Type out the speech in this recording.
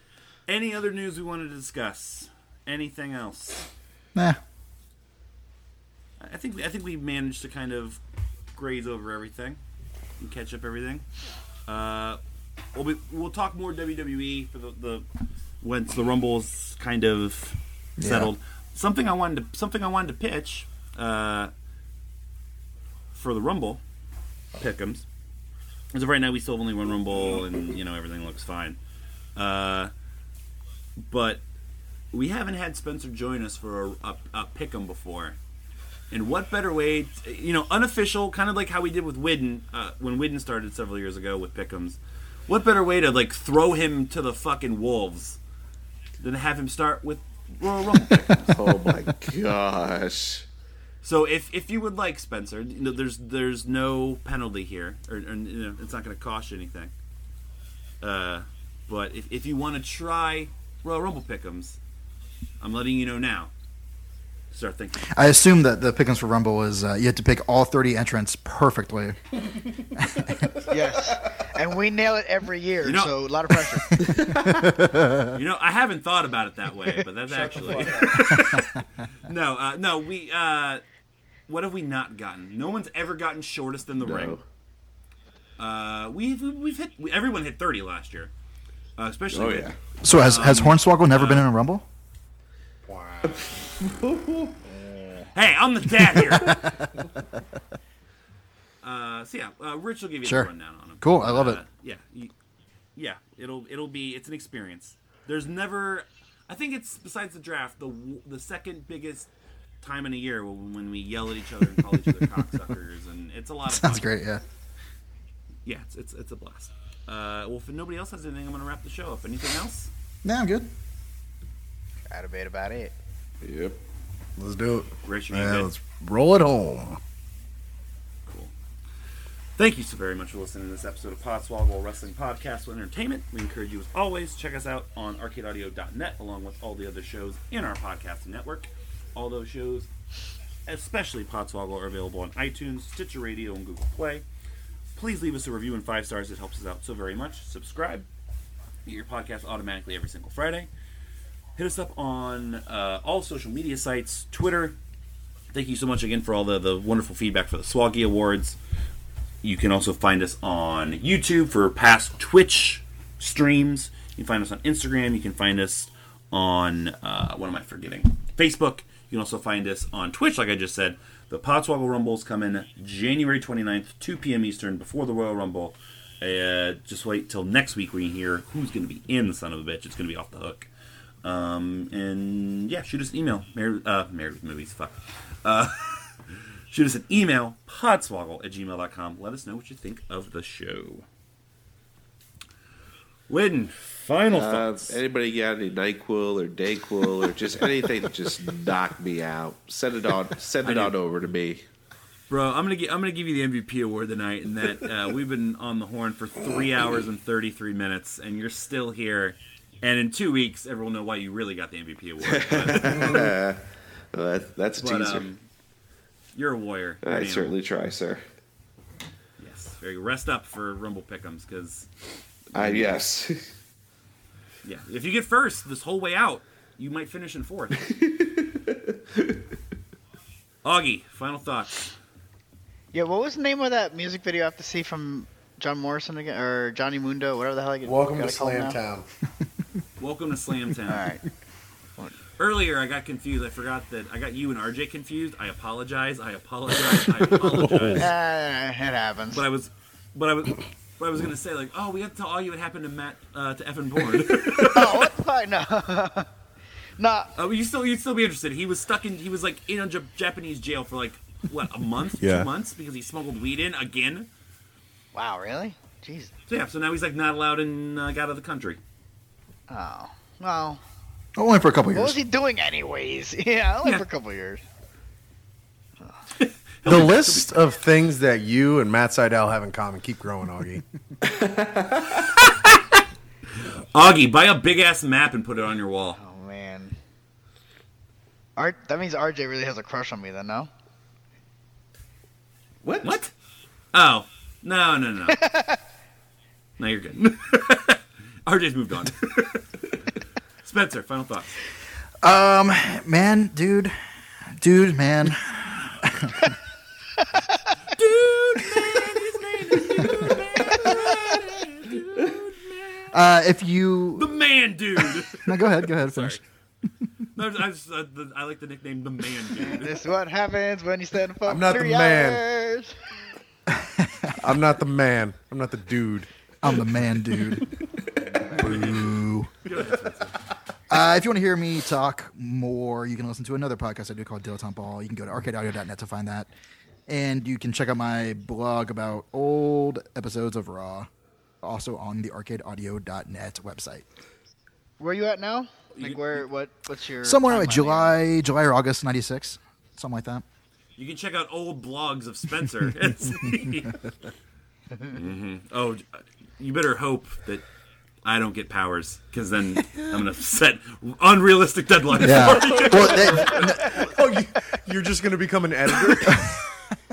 Any other news we wanted to discuss? Anything else? Nah. I think we, I think we managed to kind of graze over everything and catch up everything. Uh, we'll be, we'll talk more WWE for the, the once the Rumble's kind of settled. Something I wanted to something I wanted to pitch uh, for the Rumble pickums. As of right now, we still have only one Rumble, and you know everything looks fine. Uh, but we haven't had Spencer join us for a, a, a pick'em before. And what better way, t- you know, unofficial, kind of like how we did with Widden uh, when Widden started several years ago with Pickums. What better way to like throw him to the fucking wolves than to have him start with Royal Rumble? pick? Oh my gosh. so if if you would like Spencer, you know, there's there's no penalty here, or, or you know, it's not going to cost you anything. Uh, but if if you want to try Royal Rumble Pickums, I'm letting you know now. Start thinking. I assume that the pickings for Rumble is uh, you had to pick all 30 entrants perfectly. Yes, and we nail it every year, You know- so a lot of pressure. You know, I haven't thought about it that way, but that's actually no, uh, no. We uh, what have we not gotten? No one's ever gotten shortest in the ring. No. Uh, we've we've hit we, everyone hit thirty last year, uh, especially Oh with- yeah. So has, has Um, Hornswoggle never uh, been in a Rumble? Hey, I'm the dad here. uh, so yeah, uh, Rich will give you Sure. the rundown on him. Cool, I love Uh, it. Yeah, you- yeah. It'll it'll be it's an experience. There's never, I think it's besides the draft, the w- the second biggest time in a year when, when we yell at each other and call each other cocksuckers, and it's a lot of fun. That's great, yeah. Yeah, it's it's, it's a blast. Uh, well, if nobody else has anything, I'm gonna wrap the show up. Anything else? Nah, I'm good. Out of bed about it. Yep. Let's do it. Rich, you Yeah, good? let's roll it home. Cool. Thank you so very much for listening to this episode of Podswoggle Wrestling Podcast with Entertainment. We encourage you, as always, check us out on arcadeaudio.net along with all the other shows in our podcast network. All those shows especially Potswoggle, are available on iTunes, Stitcher Radio, and Google Play. Please leave us a review and five stars. It helps us out so very much. Subscribe. Get your podcast automatically every single Friday. Hit us up on uh, all social media sites Twitter. Thank you so much again for all the, the wonderful feedback for the Swaggy Awards. You can also find us on YouTube for past Twitch streams. You can find us on Instagram. You can find us on, uh, what am I forgetting? Facebook. You can also find us on Twitch, like I just said. The Potswoggle Rumbles come in January 29th, 2 p.m. Eastern, before the Royal Rumble. Uh, just wait till next week where you hear who's going to be in the son of a bitch. It's going to be off the hook. Um, and yeah, shoot us an email. Married, uh, married with movies, fuck. Uh, shoot us an email, podswoggle at gmail.com. Let us know what you think of the show. Lynn, final Uh, thoughts. anybody got any Nyquil or Dayquil or just anything to just knock me out? Send it on. Send it on over to me. Bro, I'm gonna gi- I'm gonna give you the MVP award tonight, and that uh, we've been on the horn for three hours and 33 minutes, and you're still here. And in two weeks, everyone will know why you really got the MVP award. Uh, that, that's a But, teaser. um, you're a warrior. You're an I animal. certainly try, sir. Yes. Very rest up for Rumble Pickums, because I yes. yeah, if you get first this whole way out, you might finish in fourth. Augie, final thoughts. Yeah, what was the name of that music video I have to see from John Morrison again or Johnny Mundo, whatever the hell I get. Welcome to gotta call him now? Slam Town. Welcome to Slamtown. All right. Earlier, I got confused. I forgot that I got you and RJ confused. I apologize. I apologize. I apologize. Uh, it happens. But I was, but I was, but I was gonna say like, oh, we have to tell all you what happened to Matt uh, to Evan Bourne. oh, what the fuck? No. no, uh, you still, you'd still be interested. He was stuck in, he was like in a Jap- Japanese jail for like what a month, Yeah. two months because he smuggled weed in again. wow, really? Jeez. So yeah, so now he's like not allowed in, uh, out of the country. Oh, well, Only for a couple what was years. he doing anyways? Yeah, only Yeah. for a couple years. The list of things that you and Matt Seidel have in common keep growing, Augie. Augie, buy a big ass map and put it on your wall. Oh man. R- that means RJ really has a crush on me, then, no? What? What? Oh, no, no, no. no, you're good. RJ's moved on. Spencer, final thoughts. Man, dude, dude, man. Uh, if you The man, dude. no, go ahead, go ahead, finish. No, I, just, uh, the, I like the nickname the man dude. This is what happens when you stand for I'm not the three man. hours. I'm not the man. I'm not the dude. I'm the man, dude. Boo. Uh, if you want to hear me talk more, you can listen to another podcast I do called Dilettante Ball. You can go to arcadeaudio.net to find that. And you can check out my blog about old episodes of Raw, also on the arcadeaudio.net website. Where you at now? Like where? What? What's your Somewhere like timeline? July, July or August 96, something like that. You can check out old blogs of Spencer. and see. Oh, you better hope that I don't get powers, because then I'm gonna set unrealistic deadlines. Yeah. for you. well, they, Oh, you, you're just going to become an editor?